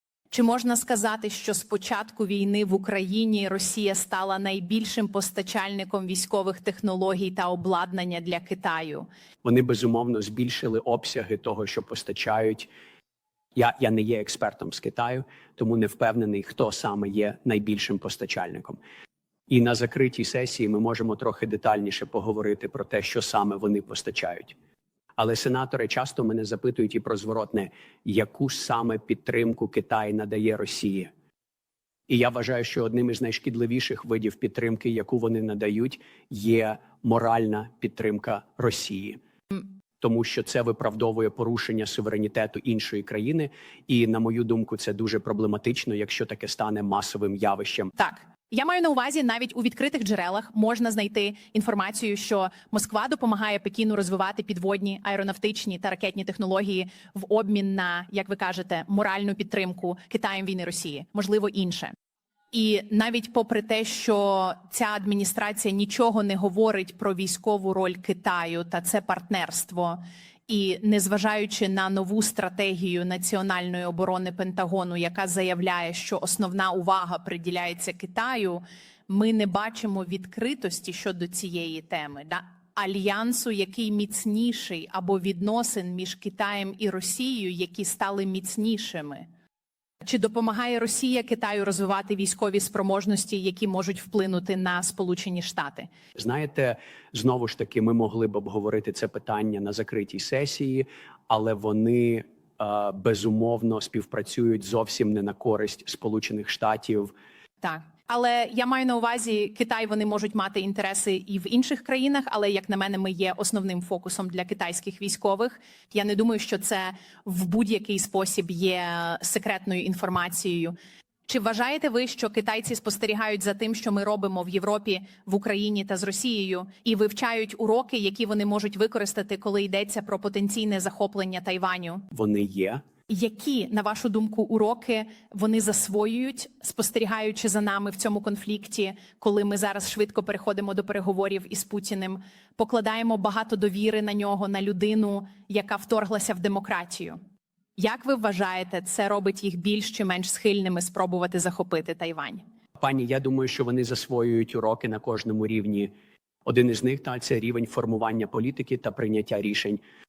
Чи можна сказати, що з початку війни в Україні Росія стала найбільшим постачальником військових технологій та обладнання для Китаю? Вони безумовно збільшили обсяги того, що постачають. Я, я не є експертом з Китаю, тому не впевнений, хто саме є найбільшим постачальником. І на закритій сесії ми можемо трохи детальніше поговорити про те, що саме вони постачають. Але сенатори часто мене запитують і про зворотне, яку саме підтримку Китай надає Росії. І я вважаю, що одним із найшкідливіших видів підтримки, яку вони надають, є моральна підтримка Росії тому що це виправдовує порушення суверенітету іншої країни. І на мою думку, це дуже проблематично, якщо таке стане масовим явищем. Так. Я маю на увазі, навіть у відкритих джерелах можна знайти інформацію, що Москва допомагає Пекіну розвивати підводні аеронавтичні та ракетні технології в обмін на, як ви кажете, моральну підтримку Китаєм війни Росії, можливо, інше. І навіть попри те, що ця адміністрація нічого не говорить про військову роль Китаю та це партнерство, і незважаючи на нову стратегію національної оборони Пентагону, яка заявляє, що основна увага приділяється Китаю, ми не бачимо відкритості щодо цієї теми. Да? Альянсу, який міцніший, або відносин між Китаєм і Росією, які стали міцнішими. Чи допомагає Росія Китаю розвивати військові спроможності, які можуть вплинути на Сполучені Штати? Знаєте, знову ж таки, ми могли б обговорити це питання на закритій сесії, але вони е, безумовно співпрацюють зовсім не на користь Сполучених Штатів. Так. Але я маю на увазі, Китай вони можуть мати інтереси і в інших країнах, але як на мене, ми є основним фокусом для китайських військових. Я не думаю, що це в будь-який спосіб є секретною інформацією. Чи вважаєте ви, що китайці спостерігають за тим, що ми робимо в Європі, в Україні та з Росією, і вивчають уроки, які вони можуть використати, коли йдеться про потенційне захоплення Тайваню? Вони є. Які, на вашу думку, уроки вони засвоюють, спостерігаючи за нами в цьому конфлікті, коли ми зараз швидко переходимо до переговорів із Путіним, покладаємо багато довіри на нього, на людину, яка вторглася в демократію? Як ви вважаєте, це робить їх більш чи менш схильними спробувати захопити Тайвань? Пані, я думаю, що вони засвоюють уроки на кожному рівні. Один із них та це рівень формування політики та прийняття рішень.